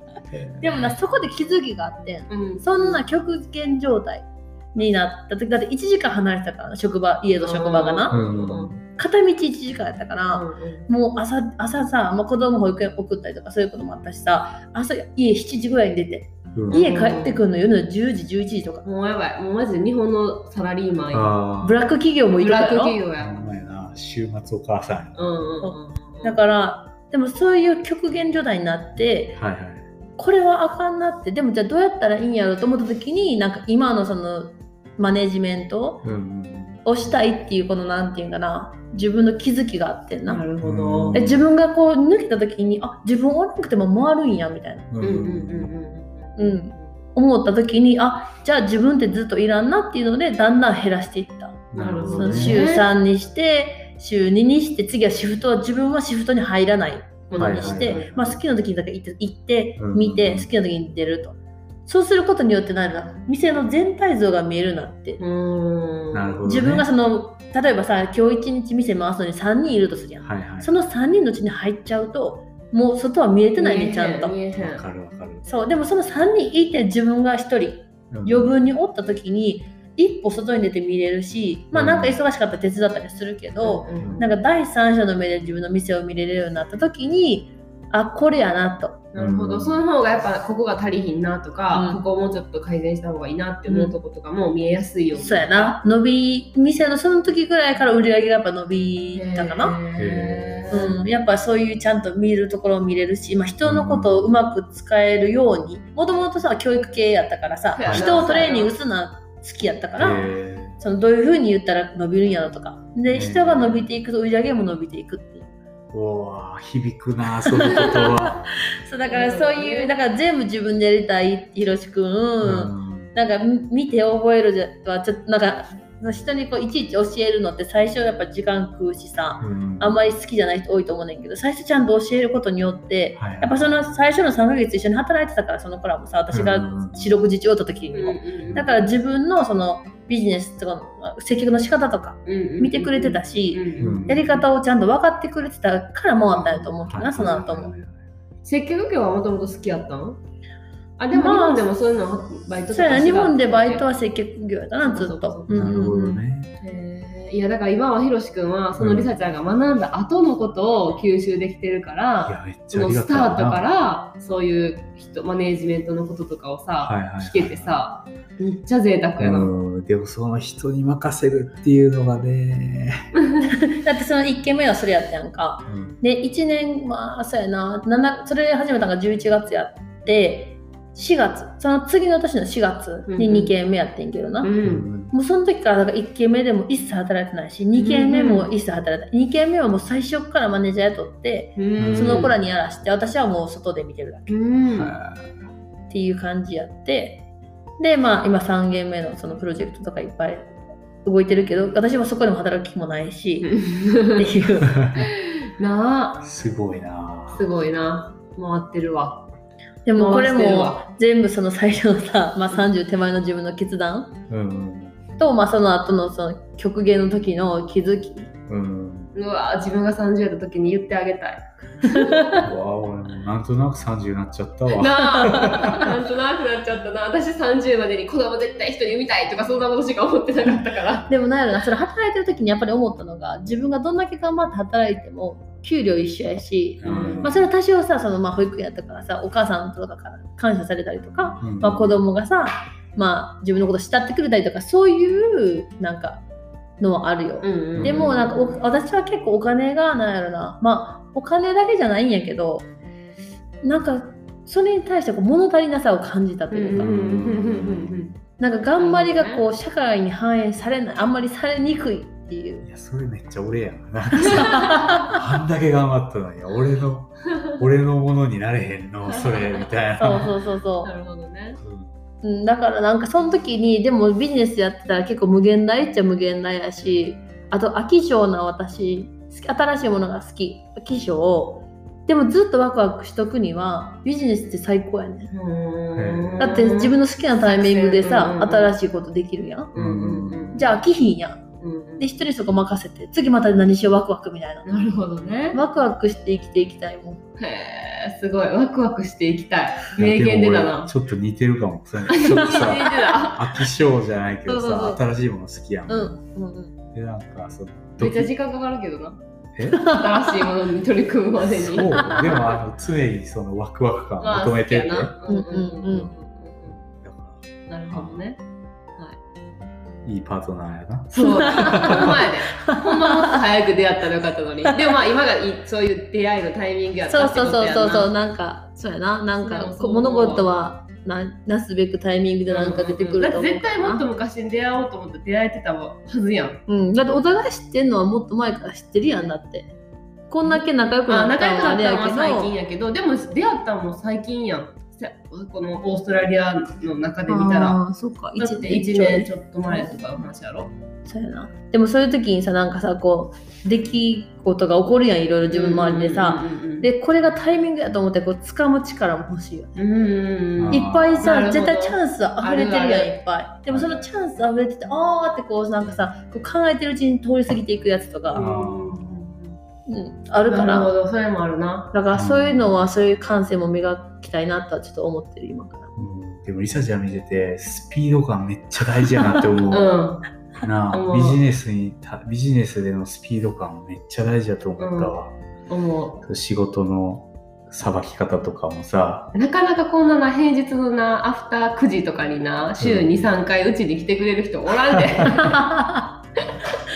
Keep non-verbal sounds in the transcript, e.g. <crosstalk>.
でもなそこで気づきがあってんうん <laughs> そんな極限状態になった時だって1時間離れてたからな職場家と職場がなうんうん片道1時間やったから、うもう朝朝さ、まあ、子供保育園送ったりとかそういうこともあったしさ朝家7時ぐらいに出てうん家帰ってくるの夜の10時11時とかんもうやばいもうマジで日本のサラリーマンやあブラック企業もいブるかラッらクよ企業あやな週末お母さんうんうんうんだからでもそういう極限状態になってはいはいこれはあかんなってでもじゃあどうやったらいいんやろうと思った時になんか今のそのマネジメントうんをしたいっていうこのなんていうんかな自分の気づきがあってんななるほうどんえ自分がこう抜けた時にあ自分おらなくても回るんやみたいなううんんうんうんうんうん思った時にあじゃあ自分ってずっといらんなっていうのでだんだん減らしていった、なるほそどねの週3にして週2にして次はシフトは自分はシフトに入らないものにして、はいはいはいまあ、好きな時にだけ行って行ってうん見て好きな時に出ると。そうすることによってなんだ店の全体像が見えるなってうんなるほどね自分がその例えばさ今日一日店回すのに3人いるとするやん、はいはいその3人のうちに入っちゃうともう外は見えてないねちゃんと見えへん見えへわんかるわかるそうでもその3人いて自分が1人余分におった時に一歩外に出て見れるしまあなんか忙しかったら手伝ったりするけど、うんうんなんか第三者の目で自分の店を見れるようになった時にあこれやなとなるほど、うんその方がやっぱここが足りひんなとか、うんここをもうちょっと改善した方がいいなって思うとことかも見えやすいようにそうやな伸び店のその時ぐらいから売り上げがやっぱ伸びたかな、へーうん、やっぱそういうちゃんと見るところを見れるし、まあ、人のことをうまく使えるようにもともとさ教育系やったからさそうやな人をトレーニングするのは好きやったから、えそのどういうふうに言ったら伸びるんやろとかうでん人が伸びていくと売り上げも伸びていくっていうー、おー響くなその言葉、そうだからそういうだから全部自分でやりたいってひろしくん、うんなんかみ見て覚えるじゃはちょっとなんか人にこういちいち教えるのって最初やっぱ時間食うしさうんあんまり好きじゃない人多いと思うねんけど最初ちゃんと教えることによってはいはいやっぱその最初の3ヶ月一緒に働いてたからその子らもさ私が四六時中おった時にも、うんだから自分のそのビジネスとかの接客の仕方とか見てくれてたし、うんやり方をちゃんと分かってくれてたから回ったんやと思うけどな、その後も。接客業はもともと好きやったんあでもまあ日本でもそういうのバイトとかそうやな、日本でバイトはは接客業やったな、ずっと。うんなるほどね、いやだから今はひろしくんはそのりさちゃんが学んだ後のことを吸収できてるから、いやめっそちゃあのりがスタたいなートからそういう人マネージメントのこととかをさ、はいはいはい聞けてさめっちゃ贅沢やな、うんでもその人に任せるっていうのがね、だってその1軒目はそれやったやんか。で、1年、まあ、そうやな、7それ始めたのが11月やって、4月、その次の年の4月にうんうん2軒目やってんけどな。ううんんもうその時からだから1軒目でも一切働いてないし2軒目も一切働いてない2軒目はもう最初からマネージャー雇ってうんその子らにやらして私はもう外で見てるだけうんはっていう感じやってでまあ今3軒目のそのプロジェクトとかいっぱい動いてるけど私もそこでも働く気もないしっていう <laughs> なあいすごいなすごいな回ってるわでもこれ回してるもわ全部その最初のさ、まあ、30手前の自分の決断うんと、まあ、その後のその極限の時の気づきうんうわ自分が30やった時に言ってあげたいうわ俺もなんとなく30になっちゃったわな <laughs> あなんとなくなっちゃったな私30までに子供絶対人に産みたいとかそんなことしか思ってなかったからでもなんやろなそれ働いてる時にやっぱり思ったのが自分がどんだけ頑張って働いても給料一緒やし、うんまあ、それは多少さそのまあ保育園やったからさお母さんとかから感謝されたりとか、うんまあ、子供がさまあ、自分のこと慕ってくれたりとかそういうなんかのはあるよ。うんうんでもなんかお私は結構お金がなんやろなまあお金だけじゃないんやけどなんかそれに対してこう物足りなさを感じたというか、うんなんか頑張りがこう社会に反映されないあんまりされにくいっていう。いやそれめっちゃ俺やんなんかさあんだけ頑張ったのに俺の俺のものになれへんのそれみたいそうなそうそうそうなるほどね。うんうん、だからなんかその時にでもビジネスやってたら結構無限大っちゃ無限大やしあと飽き性な私好き新しいものが好き飽き性でもずっとワクワクしとくにはビジネスって最高やねだって自分の、の好きなタイミングでうんさうんうん新しいことできるやんうんうんうん、じゃあ飽きひんやんうんうん、で一人にそこ任せて次また何しようワクワクみたいななるほどね。ワクワクして生きていきたいもんへーすごいワクワクしていきたい。名言出たいやもな俺。ちょっと似てるかもそれちょっと名言 <laughs> さ出た飽き性じゃないけどさそうそうそう新しいもの好きやん、うんうんうんでなんかそのめっちゃ時時間かかるけどな。え新しいものに取り組むまでに。そうでもあの常にそのワクワク感を求めてるよ、まあ好きやなうんうんうんだかなるほどね。らいいパートナーやなそう。ほんまやね。ほんまもっと早く出会ったらよかったのに。でもまあ今がいいそういう出会いのタイミングやっそたうってこそとうそうやな。そうそうなんかそうやななんそうかそうこう物事はななすべくタイミングでなんか出てくるだとっ思てう絶対もっと昔に出会おうと思って出会えてたはずやん。うん、だってお互い知ってんのはもっと前から知ってるやんだってこんだけ仲良くあなっ仲た良くのなはあったれやのはけ最近どやけどでも出会ったのも最近やんせこのオーストラリアの中で見たらあーそっかだって1 1年ちょっと前とかの話やろそうやなでもそういう時にさなんかさこう出来事が起こるやんいろいろ自分周りでさ、うんうんうんでこれがタイミングやと思ってこう掴む力も欲しいよねうんうんうんあいっぱいなるさほど絶対チャンス溢れてるやんあるあるいっぱいでもそのチャンス溢れててあーってこうなんかさこう考えてるうちに通り過ぎていくやつとあか、ーうん、あるかなるほらどそれもあるなだからそういうのはそういう感性も磨きたいなとはちょっと思ってる今から。うんでもリサちゃん見ててスピード感めっちゃ大事やなって思うう、んな思 <laughs> あうビジネスにたビジネスでのスピード感めっちゃ大事だと思ったわ、思仕事のさばき方とかもさうなかなかこんなな平日のなアフター9時とかにな週うん23回うちに来てくれる人おらん <laughs> で <laughs>